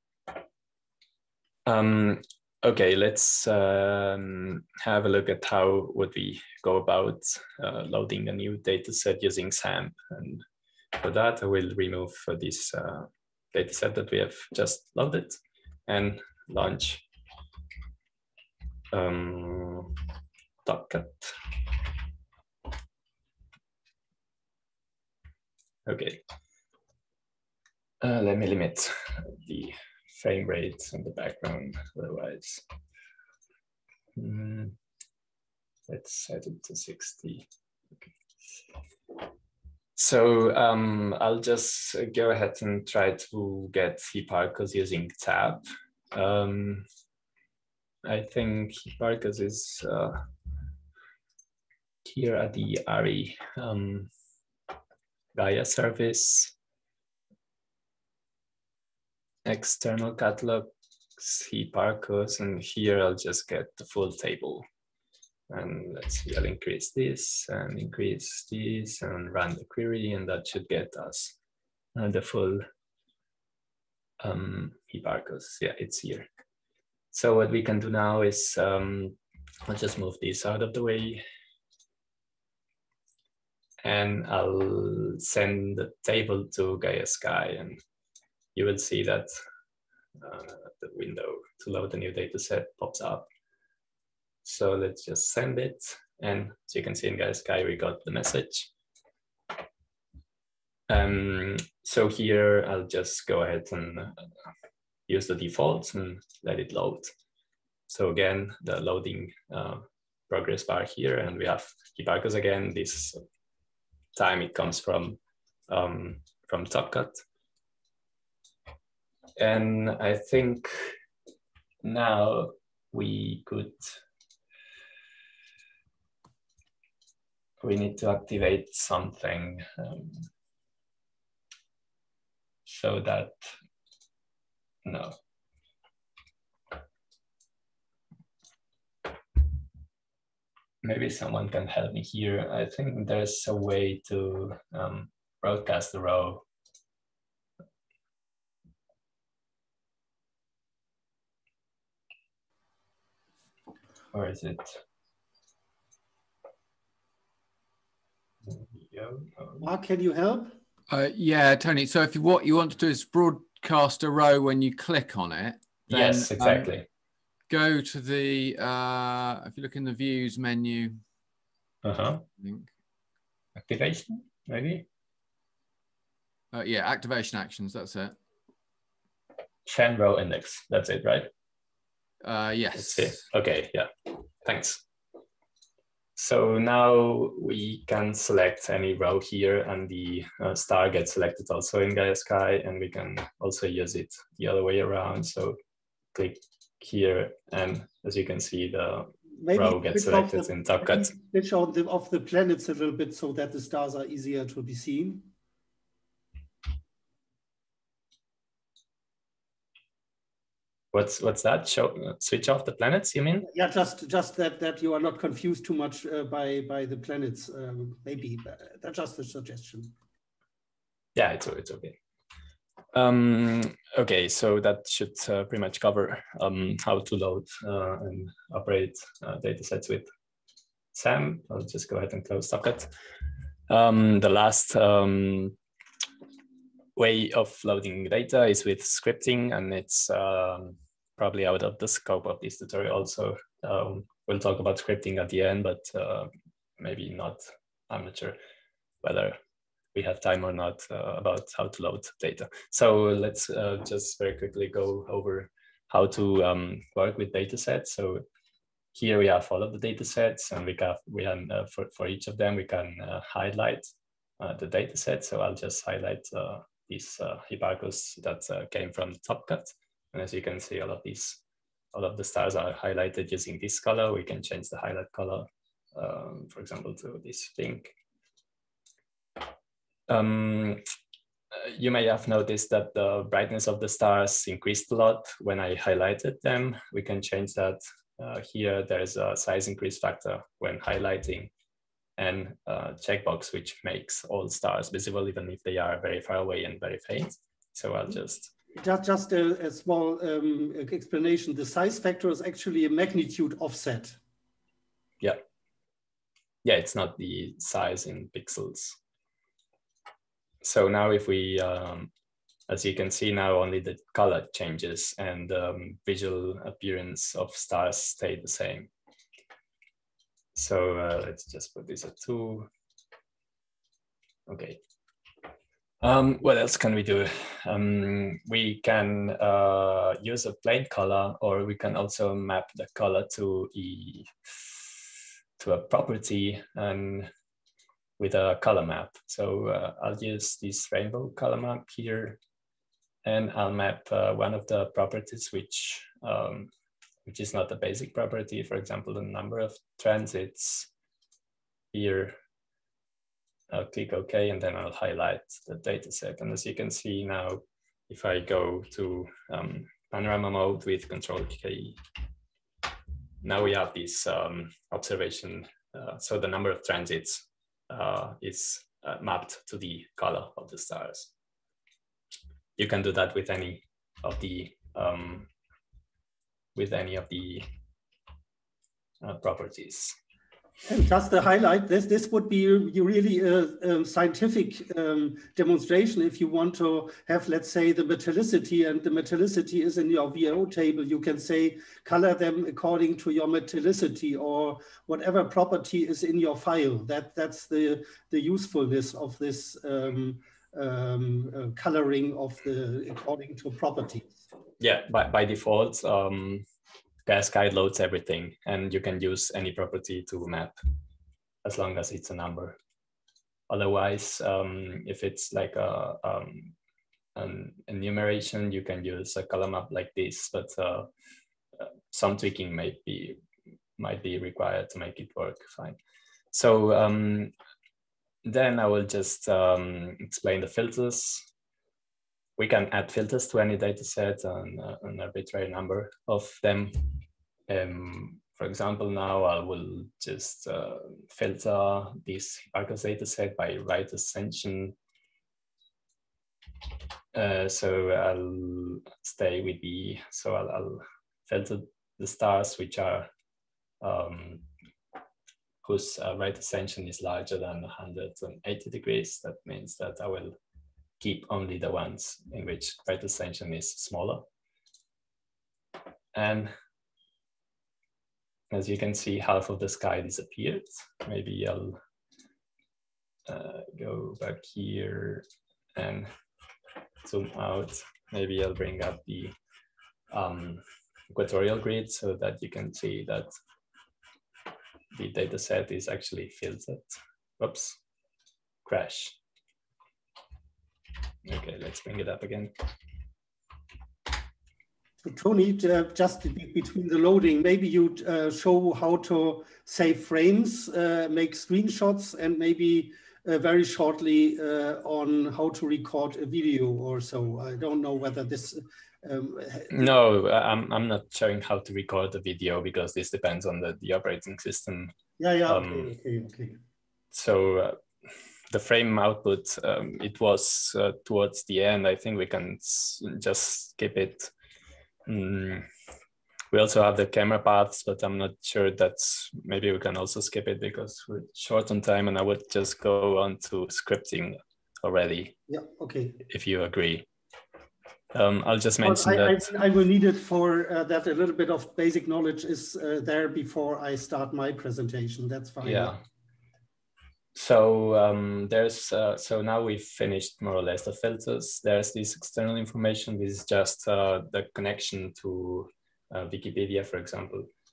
Um, Okay, let's um, have a look at how would we go about uh, loading a new data set using SAMP. And for that, I will remove this uh, data set that we have just loaded and launch um, Topcat. Okay. Uh, let me limit the frame rate in the background otherwise. Mm, let's set it to 60. Okay. So um, I'll just go ahead and try to get Hipparcos using TAP. Um, I think Hipparcos is uh, here at the ARI um, Gaia service external catalogs, Hipparcos, and here I'll just get the full table. And let's see, I'll increase this and increase this and run the query, and that should get us uh, the full um, Hipparcos. Yeah, it's here. So what we can do now is, um, I'll just move this out of the way. And I'll send the table to Gaia Sky and you will see that uh, the window to load a new data set pops up. So let's just send it. And as you can see in Gaia Sky, we got the message. Um, so here I'll just go ahead and uh, use the defaults and let it load. So again, the loading uh, progress bar here, and we have Hipparcos again. This time it comes from um, from Topcat. And I think now we could we need to activate something um, so that no. Maybe someone can help me here. I think there's a way to um, broadcast the row. Or is it? Mark, can you help? Uh, yeah, Toni. So if you, what you want to do is broadcast a row when you click on it. Then, yes, um, exactly. Um, go to the uh, if you look in the views menu. Uh huh. Activation, maybe. Uh, yeah, activation actions. That's it. Chain row index. That's it, right? Uh, yes. Okay. Yeah. Thanks. So now we can select any row here and the uh, star gets selected also in Gaia Sky and we can also use it the other way around. So click here and as you can see the maybe row gets selected the, in Topcat. Switch on the, of the planets a little bit so that the stars are easier to be seen. What's what's that? Show switch off the planets? You mean? Yeah, just just that that you are not confused too much uh, by by the planets. Um, maybe that's just a suggestion. Yeah, it's it's okay. Um, okay, so that should uh, pretty much cover um, how to load uh, and operate uh, data sets with SAMP. I'll just go ahead and close Topcat. Um, the last um, way of loading data is with scripting, and it's um, probably out of the scope of this tutorial. So um, we'll talk about scripting at the end, but uh, maybe not. I'm not sure whether we have time or not uh, about how to load data. So let's uh, just very quickly go over how to um, work with data sets. So here we have all of the data sets and we can, we can uh, for, for each of them, we can uh, highlight uh, the data set. So I'll just highlight uh, this Hipparcos that came from Topcat. And as you can see, all of these, all of the stars are highlighted using this color. We can change the highlight color, um, for example, to this pink. Um, you may have noticed that the brightness of the stars increased a lot when I highlighted them. We can change that. Uh, here, there's a size increase factor when highlighting and a checkbox, which makes all stars visible, even if they are very far away and very faint. So I'll just just, just a, a small um, explanation. The size factor is actually a magnitude offset. Yeah. Yeah, it's not the size in pixels. So now if we, um, as you can see now, only the color changes and um, visual appearance of stars stay the same. So uh, let's just put this at two. Okay, um, what else can we do? Um, we can uh, use a plain color, or we can also map the color to a to a property and with a color map. So uh, I'll use this rainbow color map here, and I'll map uh, one of the properties which um, which is not a basic property. For example, the number of transits here I'll click OK, and then I'll highlight the data set. And as you can see now, if I go to um, panorama mode with Control K, now we have this um, observation. Uh, so the number of transits uh, is uh, mapped to the color of the stars. You can do that with any of the um, with any of the uh, properties. And just to highlight this, this would be really a, a scientific um, demonstration if you want to have, let's say, the metallicity, and the metallicity is in your VOTable. You can say color them according to your metallicity or whatever property is in your file. That that's the the usefulness of this um, um, uh, coloring of the according to properties. Yeah, by by default. Um Gaia loads everything and you can use any property to map as long as it's a number. Otherwise, um, if it's like a, um, an enumeration, you can use a column map like this, but uh, uh, some tweaking might be might be required to make it work fine. So um, then I will just um, explain the filters. We can add filters to any data set and uh, an arbitrary number of them. Um, for example, now I will just uh, filter this Argos data set by right ascension. Uh, so I'll stay with the, so I'll, I'll filter the stars which are um, whose uh, right ascension is larger than 180 degrees. That means that I will keep only the ones in which right ascension is smaller. And as you can see, half of the sky disappeared. Maybe I'll uh, go back here and zoom out. Maybe I'll bring up the um, equatorial grid so that you can see that the data set is actually filtered. Oops, crash. Okay, let's bring it up again. So Toni, uh, just between the loading, maybe you uh, show how to save frames, uh, make screenshots, and maybe uh, very shortly uh, on how to record a video or so. I don't know whether this um, no, I'm, I'm not showing how to record the video because this depends on the, the operating system. Yeah, yeah, um, okay, okay, okay. So uh, the frame output, um, it was uh, towards the end. I think we can just skip it. Mm. We also have the camera paths, but I'm not sure that's, maybe we can also skip it because we're short on time and I would just go on to scripting already. Yeah, okay. If you agree. Um, I'll just mention I, that. I, I, will need it for uh, that a little bit of basic knowledge is uh, there before I start my presentation. That's fine. Yeah. So um, there's, uh, so now we've finished more or less the filters. There's this external information. This is just uh, the connection to uh, Wikipedia, for example.